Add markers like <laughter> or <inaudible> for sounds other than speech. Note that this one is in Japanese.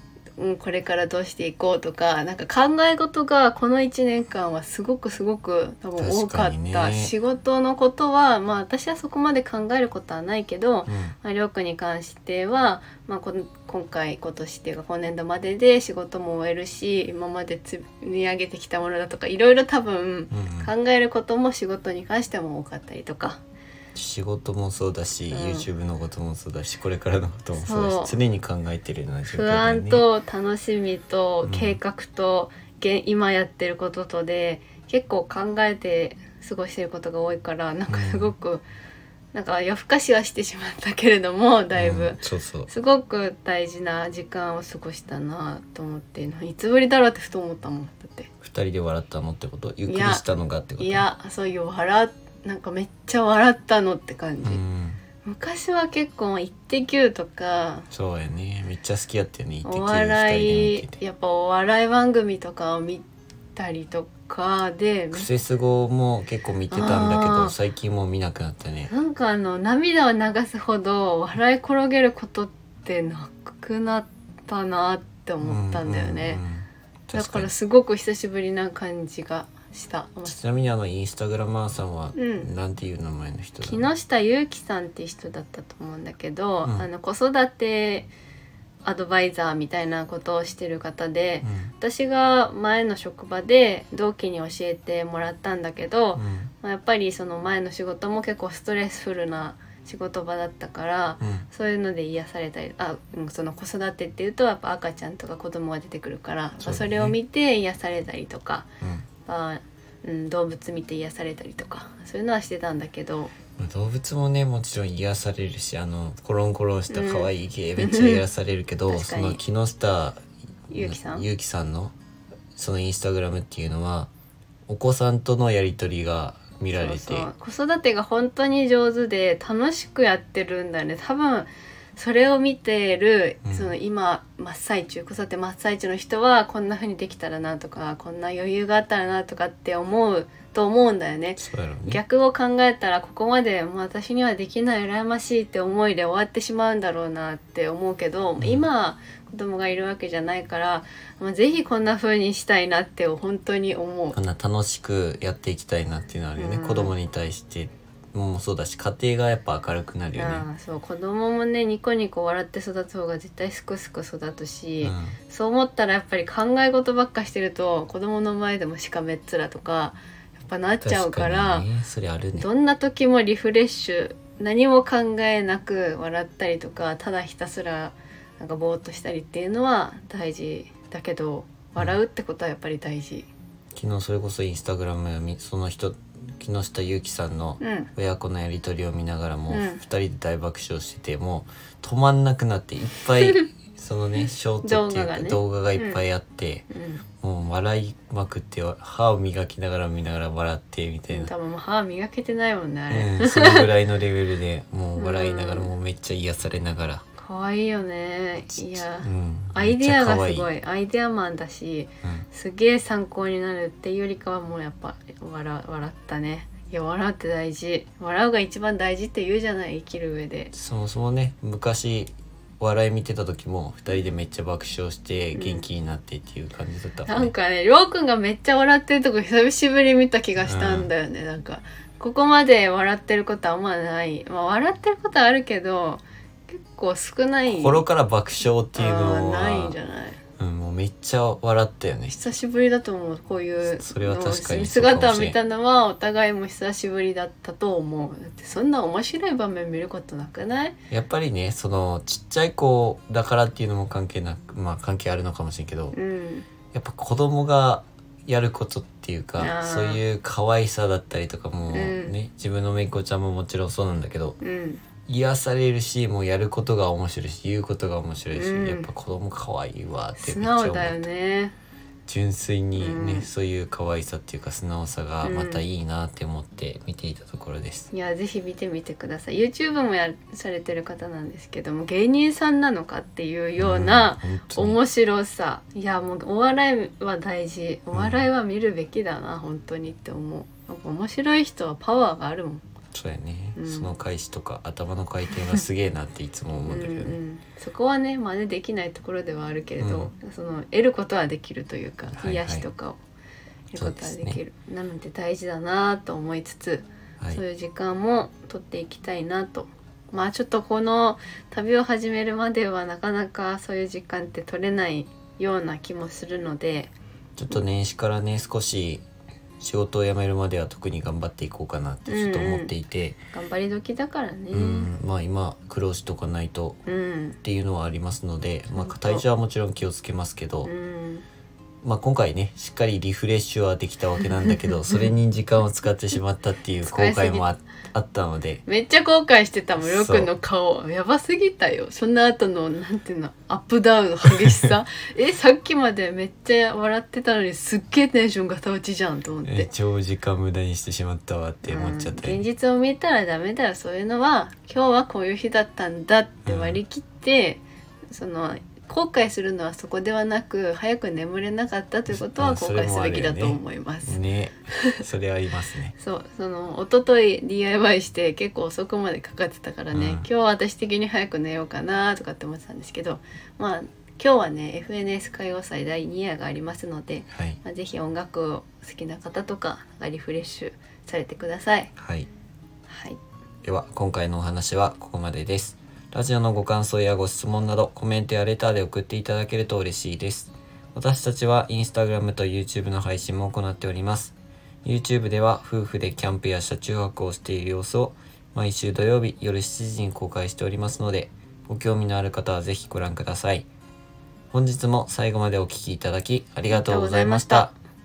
うん、これからどうしていこうとかなんか考え事がこの1年間はすごくすごく多分多かっ確かたにね仕事のことはまあ私はそこまで考えることはないけど、うんまあ、りょうくんに関しては、まあ、こん今回今年っていうか今年度までで仕事も終えるし今まで積み上げてきたものだとかいろいろ多分うんうん考えることも仕事に関しても多かったりとか仕事もそうだし、うん YouTube のこともそうだしこれからのこともそうだしそう常に考えてるような状況不だよ安ねと楽しみとうん計画と、現今やってることとで結構考えて過ごしてることが多いからなんかすごく、なんか夜更かしはしてしまったけれどもだいぶ。うんそうそうすごく大事な時間を過ごしたなと思っていつぶりだろうってふと思ったもんだって二人で笑ったのってことゆっくりしたのがってこといやそういう笑っなんかめっちゃ笑ったのって感うじ、ん昔は結構「イッテ Q!」とかそうやねめっちゃ好きやったよねおイッ笑テ Q 二人で見いててやっぱお笑い番組とかを見たりとかでクセスゴも結構見てたんだけあーど最近もう見なくなったねなんかあの涙を流すほど笑い転げることってなくなったなって思ったんだよね。うんうんうんだ確かからにすごく久しぶりな感じがした。ちなみにあのインスタグラマーさんは、うんなんていう名前の人だ木下ゆ樹さんって人だったと思うんだけど、うんあの子育てアドバイザーみたいなことをしてる方で、私が前の職場で同期に教えてもらったんだけど、うんうんまあやっぱりその前の仕事も結構ストレスフルな仕事場だったから、うんそういうので癒されたりあうんその子育てっていうとやっぱ赤ちゃんとか子供が出てくるからそ,、そうだねそれを見て癒されたりとか。うんまあうん、動物見て癒されたりとかそういうのはしてたんだけどまあ動物もねもちろん癒されるしあのコロンコロンした可愛い系めっちゃ癒されるけど、うん <laughs> 確かそにの木下ゆうきさんゆうきさんのそのインスタグラムっていうのはお子さんとのやり取りが見られてそうそう子育てが本当に上手で楽しくやってるんだよね多分それを見てる、うんその今真っ最中子育て真っ最中の人はこんな風にできたらなとかこんな余裕があったらなとかって思うと思うんだよね。そうやろうね逆を考えたらここまでもう私にはできない羨ましいって思いで終わってしまうんだろうなって思うけど、ん今子供がいるわけじゃないからまあぜひこんな風にしたいなって本当に思うこんな楽しくやっていきたいなっていうのはあるよね、うん子供に対してもうそうだし家庭がやっぱ明るくなるよねああそう子供もねニコニコ笑って育つ方が絶対すくすく育つし、うんそう思ったらやっぱり考え事ばっかしてると子供の前でもしかめっ面とかやっぱなっちゃうから確にねそれあるねどんな時もリフレッシュ何も考えなく笑ったりとかただひたすらなんかぼーっとしたりっていうのは大事だけど笑うってことはやっぱり大事。昨日それこそインスタグラムみその人木下ゆうきさんのうん親子のやり取りを見ながらもうん2人で大爆笑しててもう止まんなくなっていっ <laughs> ぱいそのねショートってい動画うかがね動画がいっぱいあってうんもう笑いまくって歯を磨きながら見ながら笑ってみたいな。多分もう歯磨けてないもんねあれ、うん、そのぐらいのレベ <laughs> ルでもう笑いながらもうめっちゃ癒されながら、可愛いよねいや、うん、アイデアがめすっちゃ可ご愛いアイデアマンだしうんすげえ参考になるっていうよりかはもうやっぱ笑笑ったねいや笑うって大事笑うが一番大事って言うじゃない生きる上でそもそもね昔お笑い見てた時も2人でめっちゃ爆笑してうん元気になってっていう感じだったもなんねんかねりょうくんがめっちゃ笑ってるとこ久しぶりに見た気がしたんだよね、なんかここまで笑ってることはあんまないまあ笑ってることはあるけど結構少ない心から爆笑っていうのあーないんじは、ゃないうん、もうめっちゃ笑ったよね久しぶりだと思うこういうそそれは確かにそうかもしれん姿を見たのはお互いも久しぶりだったと思うだってそんな面白い場面見ることなくないやっぱりねそのちっちゃい子だからっていうのも関係なくまあ関係あるのかもしれんけどうんやっぱ子供がやることっていうあかーそういう可愛さだったりとかもね、う自分のめいこちゃんももちろんそうなんだけどうん癒されるしもうやることが面白いし言うことが面白いし、うんやっぱ子供可愛いわって素めっちゃ思直うだよね純粋にね、うんそういう可愛さっていうか素直さがまたいいなって思って見ていたところです、いやぜひ見てみてください YouTube もやされてる方なんですけども芸人さんなのかっていうようなうん、本当に面白さいやもうお笑いは大事お笑いは見るべきだな本当にって思うなんか面白い人はパワーがあるもんそうやね、うんその返しとか頭の回転がすげえなっていつも思うんだけどね、うんうん、そこはね真似できないところではあるけれど、その得ることはできるというか、いはい癒しとかを得ることはそでうですきる、なので大事だなと思いつつ、はいそういう時間も取っていきたいなとまあちょっとこの旅を始めるまではなかなかそういう時間って取れないような気もするのでちょっと年始からね少し仕事を辞めるまでは特に頑張っていこうかなってちょっと思っていて、頑張り時だからね。うんまあ今苦労しとかないとうんっていうのはありますので、まあ、本当体調はもちろん気をつけますけど、うんまあ、今回ねしっかりリフレッシュはできたわけなんだけどそれに時間を使ってしまったっていう <laughs> 後悔もああったのでめっちゃ後悔してたもん、りょうくんそうの顔。やばすぎたよ。その後の、なんていうの、アップダウンの激し <laughs> さ。え、さっきまでめっちゃ笑ってたのに、すっげえテンションガタ落ちじゃんと思って。え長時間無駄にしてしまったわって思っちゃったうんり、現実を見たらダメだよ。そういうのは、今日はこういう日だったんだって割り切って、その、後悔するのはそこではなく、早く眠れなかったということうはん後それ悔もすあべるきよねだと思います。ねそれありますねそうその一昨日 DIY して結構遅くまでかかってたからね、うん今日は私的に早く寝ようかなとかって思ってたんですけどまあ今日はね FNS 歌謡祭第2夜がありますので、はいまあ、ぜひ音楽を好きな方とかなんかリフレッシュされてください。はいはい、では今回のお話はここまでですラジオのご感想やご質問などコメントやレターで送っていただけると嬉しいです私たちはインスタグラムと YouTube の配信も行っております YouTube では夫婦でキャンプや車中泊をしている様子を毎週土曜日夜7時に公開しておりますのでご興味のある方はぜひご覧ください本日も最後までお聞きいただきありがとうございました